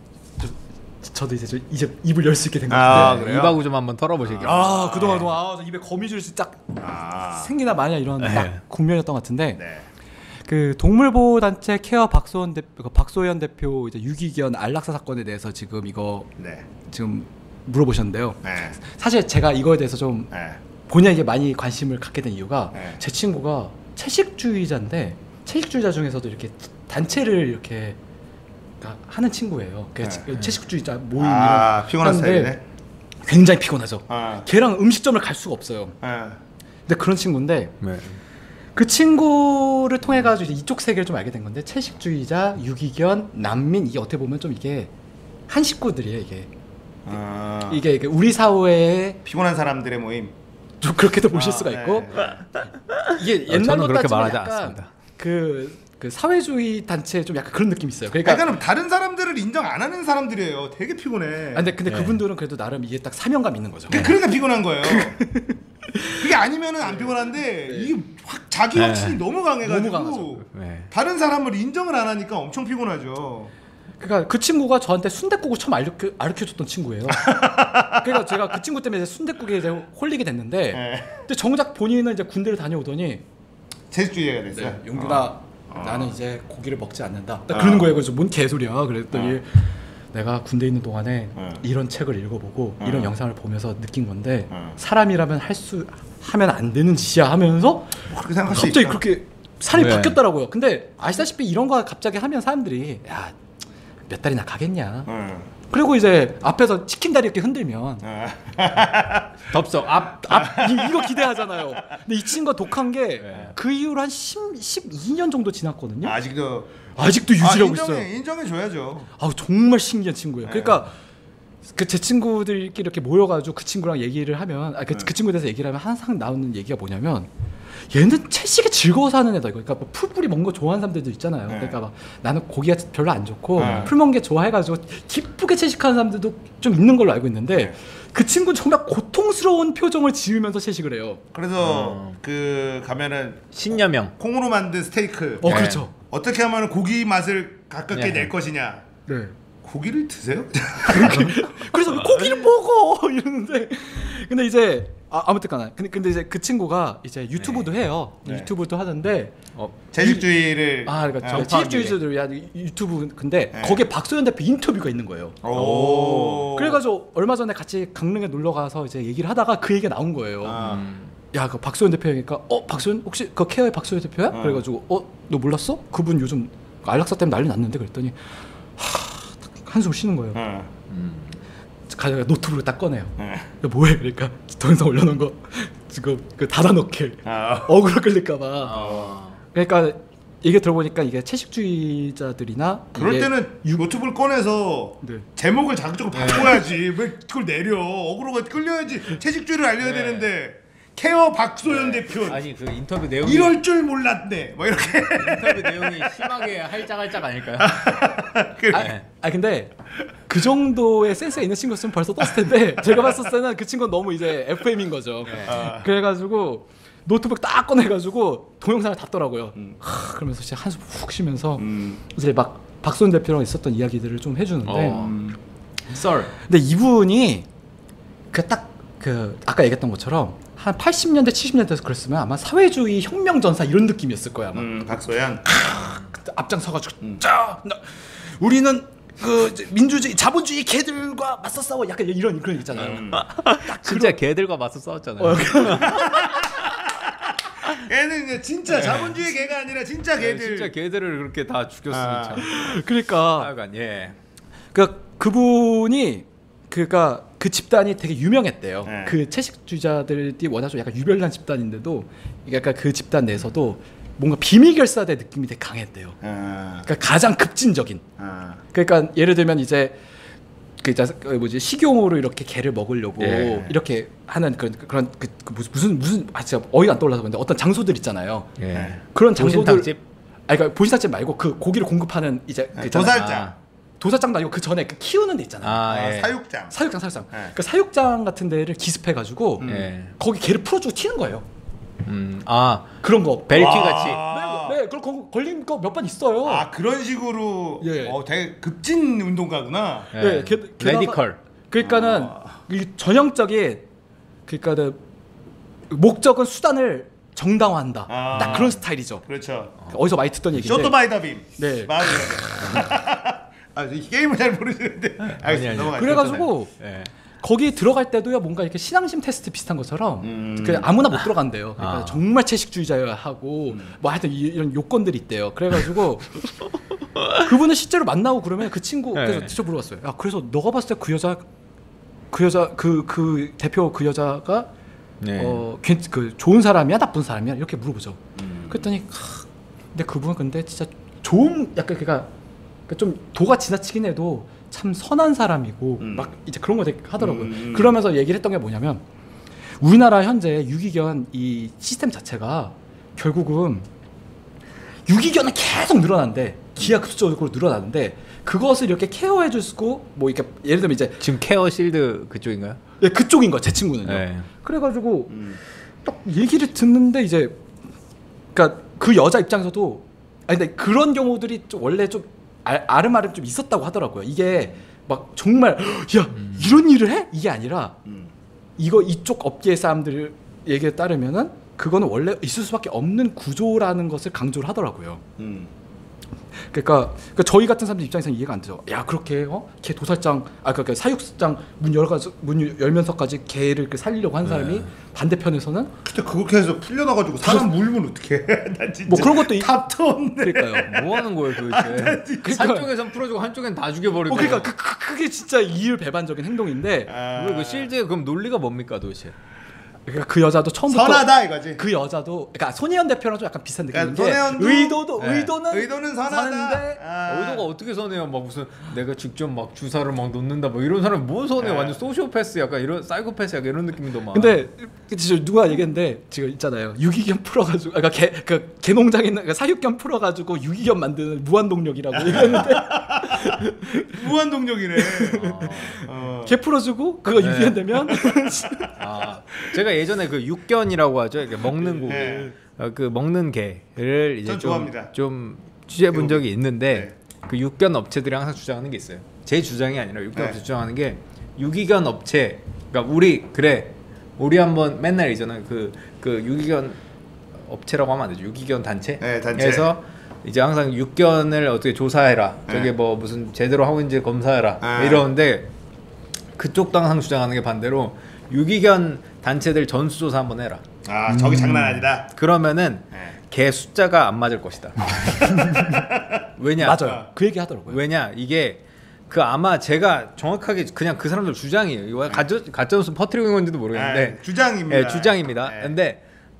좀, 저도 이제 좀 이제 입을 열 수 있게 된것 아, 같은데. 그래요? 이바구 좀 한번 털어보시길. 아, 그동안 그동안 아, 저 입에 거미줄이 딱 아. 생기나 마냐 이런 네. 딱 국면이었던 것 같은데 네. 그 동물보호 단체 케어 박소연 대표 박소연 대표 이제 유기견 안락사 사건에 대해서 지금 이거 네. 지금 물어보셨는데요. 네. 사실 제가 이거에 대해서 좀 네. 본인에게 많이 관심을 갖게 된 이유가 네. 제 친구가 채식주의자인데 채식주의자 중에서도 이렇게 단체를 이렇게 그러니까 하는 친구예요. 그 네. 채식주의자 모임 아 이런 피곤한 하는데 스타일이네. 굉장히 피곤하죠. 아. 걔랑 음식점을 갈 수가 없어요. 아. 근데 그런 친구인데 네. 그 친구를 통해 가지고 이제 이쪽 세계를 좀 알게 된 건데 채식주의자, 유기견, 난민 이게 어떻게 보면 좀 이게 한 식구들이에요 이게 아. 이게 이게 우리 사회에 피곤한 사람들의 모임. 좀 그렇게도 보실 아, 수가 네, 있고 네. 이게 어, 옛날로 따지면 말하지 약간 않습니다. 그, 그 사회주의 단체 좀 약간 그런 느낌이 있어요. 그러니까, 그러니까 다른 사람들을 인정 안 하는 사람들이에요. 되게 피곤해. 아, 근데 근데 네. 그분들은 그래도 나름 이게 딱 사명감 있는 거죠. 그- 그러니까 피곤한 거예요. 그게 아니면은 안 피곤한데 이게 확 자기 네. 확신이 너무 강해가지고 너무 강하죠. 네. 다른 사람을 인정을 안 하니까 엄청 피곤하죠. 그러니까 그 친구가 저한테 순댓국을 처음 알려 가르쳐줬던 친구예요. 그러니까 제가 그 친구 때문에 이제 순댓국에 이제 홀리게 됐는데, 네. 근데 정작 본인은 이제 군대를 다녀오더니 제주주의가 됐어요. 네, 용균아 어. 나는 이제 고기를 먹지 않는다. 딱 어. 그러는 거예요. 그래서 뭔 개소리야. 그랬더니 내가 군대 에 있는 동안에 어. 이런 책을 읽어보고 어. 이런 영상을 보면서 느낀 건데 어. 사람이라면 할 수 하면 안 되는 짓이야 하면서 그렇게 갑자기. 그렇게 삶이 네. 바뀌었더라고요. 근데 아시다시피 이런 거 갑자기 하면 사람들이 야 몇 달이나 가겠냐. 어. 그리고 이제 앞에서 치킨 다리 이렇게 흔들면 어. 덥석 앞. 앞 이, 이거 기대하잖아요. 근데 이 친구가 독한 게 네. 그 이후로 한 10, 12년 정도 지났거든요. 아직도 아직도 아, 유지하고 인정해, 있어요. 인정해 줘야죠. 아 정말 신기한 친구예요. 네. 그러니까 그 제 친구들끼리 이렇게 모여가지고 그 친구랑 얘기를 하면 아, 그, 네. 그 친구에 대해서 얘기를 하면 항상 나오는 얘기가 뭐냐면 얘는 채식에 즐거워서 하는 애다. 이거. 그러니까 뭐 풀뿌리 먹는 거 좋아하는 사람들도 있잖아요. 네. 그러니까 막 나는 고기가 별로 안 좋고 네. 풀 먹는 게 좋아해가지고 기쁘게 채식하는 사람들도 좀 있는 걸로 알고 있는데 네. 그 친구는 정말 고통스러운 표정을 지으면서 채식을 해요. 그래서 어. 그 가면은 신여명. 콩으로 만든 스테이크 어 네. 그렇죠. 어떻게 하면 고기 맛을 가깝게 네. 낼 것이냐. 네. 고기를 드세요? 그래서 고기를 먹어 이러는데 근데 이제 아, 아무튼간에 근데 근데 이제 그 친구가 이제 유튜브도 해요 네. 유튜브도 하는데 어, 채식주의를 아 그러니까 아, 저 채식주의자들 위한 유튜브 근데 네. 거기에 박소연 대표 인터뷰가 있는 거예요 오. 그래가지고 얼마 전에 같이 강릉에 놀러 가서 이제 얘기를 하다가 그 얘기가 나온 거예요 아. 음. 야 그 박소연 대표니까 어 박소연 혹시 그 케어의 박소연 대표야 어. 그래가지고 어 너 몰랐어 그분 요즘 안락사 때문에 난리 났는데 그랬더니 하 한숨 쉬는 거예요 어. 음. 가다가 노트북을 딱 꺼내요 어. 야 뭐해 그러니까 동영상 올려놓은 거 지금 그 닫아놓게 아. 어그로 끌릴까봐 어. 그러니까 얘기 들어보니까 이게 채식주의자들이나 그럴 이게 때는 노트북을 꺼내서 네. 제목을 자극적으로 바꿔야지 왜 그걸 내려 어그로가 끌려야지 채식주의를 알려야 네. 되는데 케어 박소연 대표 아니 그 인터뷰 내용이 이럴 줄 몰랐네 뭐 이렇게 인터뷰 내용이 심하게 할짝할짝 아닐까요? 그- 아, 네. 아 근데 그 정도의 센스가 있는 친구였으면 벌써 떴을 텐데 제가 봤을 때는 그 친구는 너무 이제 FM인 거죠 네. 아. 그래가지고 노트북 딱 꺼내가지고 동영상을 닫더라고요 음. 하, 그러면서 진짜 한숨 훅 쉬면서 음. 이제 막 박소연 대표랑 있었던 이야기들을 좀 해주는데 어. 음. 썰. 근데 이분이 그딱그 아까 얘기했던 것처럼 한 80년대 70년대에서 그랬으면 아마 사회주의 혁명 전사 이런 느낌이었을 거야 아마 음, 박소연 앞장서가지고 음. 자 나, 우리는 그 민주주의 자본주의 개들과 맞서 싸워 약간 이런 그런 거 있잖아요 음. 진짜 개들과 맞서 싸웠잖아요. 어, 얘는 이제 진짜 자본주의 개가 아니라 진짜 네, 개들 진짜 개들을 그렇게 다 죽였으니 아. 참. 그러니까 하여간 예. 그 그분이 그니까 그 집단이 되게 유명했대요. 네. 그 채식주의자들이 워낙 좀 약간 유별난 집단인데도 약간 그 집단 내에서도 뭔가 비밀 결사대 느낌이 되게 강했대요. 아, 그러니까 가장 급진적인. 아. 그러니까 예를 들면 이제 그 이제 그 뭐지 식용으로 이렇게 개를 먹으려고 예. 이렇게 하는 그런 그런 그, 그 무슨 무슨 아 진짜 어이가 안 떠올라서 그런데 어떤 장소들 있잖아요. 예. 그런 장소들 보신탕집. 아니 그러니까 보신탕집 말고 그 고기를 공급하는 이제 그 있잖아요. 도살장 도살장도 아니고 그 전에 그 키우는 데 있잖아요. 아, 아, 예. 사육장 사육장 사육장. 네. 그 사육장 같은 데를 기습해 가지고 음. 예. 거기 개를 풀어주고 튀는 거예요. 음, 아 그런 거. 벨트 와. 같이. 네, 네, 그런 거 걸린 거 몇 번 있어요. 아 그런 식으로 예. 어 되게 급진 운동가구나. 예. 네, 게, 게다가- 레디컬. 그러니까는 아. 이 전형적인 그러니까는 목적은 수단을 정당화한다. 아. 딱 그런 스타일이죠. 그렇죠. 어디서 많이 듣던 얘기인데. 쇼트 바이 더 빔. 네. 맞아요. 아, 이 게임을 잘 모르시는데. 알겠습니다. 아니. 넘어가죠. 그래가지고 예. 거기 들어갈 때도요 뭔가 이렇게 신앙심 테스트 비슷한 것처럼 음. 그 아무나 못 들어간대요. 그러니까 아. 정말 채식주의자야 하고 뭐 하여튼 이- 이런 요건들이 있대요. 그래가지고 그분을 실제로 만나고 그러면 그 친구 네. 직접 물어봤어요. 야 그래서 너가 봤을 때 그 여자 그 여자 그그 대표 그 여자가 네. 어, 괜- 그 좋은 사람이야 나쁜 사람이야 이렇게 물어보죠. 음. 그랬더니 하, 근데 그분은 근데 진짜 좋은 약간 그니까 좀 도가 지나치긴 해도 참 선한 사람이고 음. 막 이제 그런 거 되게 하더라고요. 음. 그러면서 얘기를 했던 게 뭐냐면 우리나라 현재 유기견 이 시스템 자체가 결국은 유기견은 계속 늘어난데 기하급수적으로 늘어나는데 그것을 이렇게 케어해 주고 뭐 이렇게 예를 들면 이제 지금 케어 실드 그쪽인가요? 예, 그쪽인 거제 친구는요. 네. 그래가지고 음. 딱 얘기를 듣는데 이제 그러니까 그 여자 입장에서도 아니 근데 그런 경우들이 좀 원래 좀 아- 아름아름 좀 있었다고 하더라고요. 이게 막 정말 야 이런 일을 해? 이게 아니라 음. 이거 이쪽 업계 사람들 얘기에 따르면은 그거는 원래 있을 수밖에 없는 구조라는 것을 강조를 하더라고요. 음. 그러니까, 그러니까 저희 같은 사람들 입장에서는 이해가 안 되죠. 야 그렇게 어? 개 도살장 아 그러니까 사육장 문 열어가지고 문 열면서까지 개를 이렇게 살리려고 한 사람이 네. 반대편에서는 진짜 그렇게 해서 풀려나가지고 사람 물면. 나 진짜. 뭐 그런 것도 있- 답도 없네. 그러니까요. 뭐 하는 거예요 도대체? 한쪽에선 풀어주고 한쪽엔 다 죽여버리고. 어, 그러니까 그, 그, 그게 진짜 이율 배반적인 행동인데 아. 그 실드의 그럼 논리가 뭡니까 도대체? 그러니까 그 여자도 처음부터 선하다 이거지. 그 여자도 그러니까 손혜연 대표랑 좀 약간 비슷한 느낌인 그러니까 게 손혜연도- 의도도 네. 의도는 의도는 선하다. 선한데 아. 의도가 어떻게 선해요? 막 무슨 내가 직접 막 주사를 막 놓는다 뭐 이런 사람 뭔 선해? 네. 완전 소시오패스 약간 이런 사이코패스 약간 이런 느낌이더만. 근데 진짜 누가 얘기했는데 지금 있잖아요 유기견 풀어가지고 아까 개 그 개농장에 있는 그 사육견 풀어가지고 유기견 만드는 무한동력이라고 얘기했는데 무한 동력이네. 아, 어. 개 풀어주고 그거 네. 유기견 되면 아, 제가 예전에 그 육견이라고 하죠. 이렇게 먹는 고기. 네. 어, 그 먹는 개를 이제 전 좀, 좋아합니다. 좀 취재 본 적이 있는데 네. 그 육견 업체들이 항상 주장하는 게 있어요. 제 주장이 아니라 육견 네. 업체 주장하는 게 유기견 업체. 그러니까 우리 그래 우리 한번 맨날 있잖아요. 그, 그 유기견 업체라고 하면 안 되죠. 유기견 단체. 네, 단체. 그래서 이제 항상 육견을 어떻게 조사해라. 저게 네. 뭐 무슨 제대로 하고 있는지 검사해라. 네. 이러는데 그쪽도 항상 주장하는 게 반대로 유기견 단체들 전수조사 한번 해라. 아 저기 장난 아니다. 그러면은 네. 개 숫자가 안 맞을 것이다. 왜냐? 맞아요 그 얘기 하더라고요 왜냐? 이게 그 아마 제가 정확하게 그냥 그 사람들 주장이에요. 이거 가짜 가짜 뉴스 퍼뜨리고 건지도 모르겠는데 아, 주장입니다. 예, 주장입니다. 네. 근데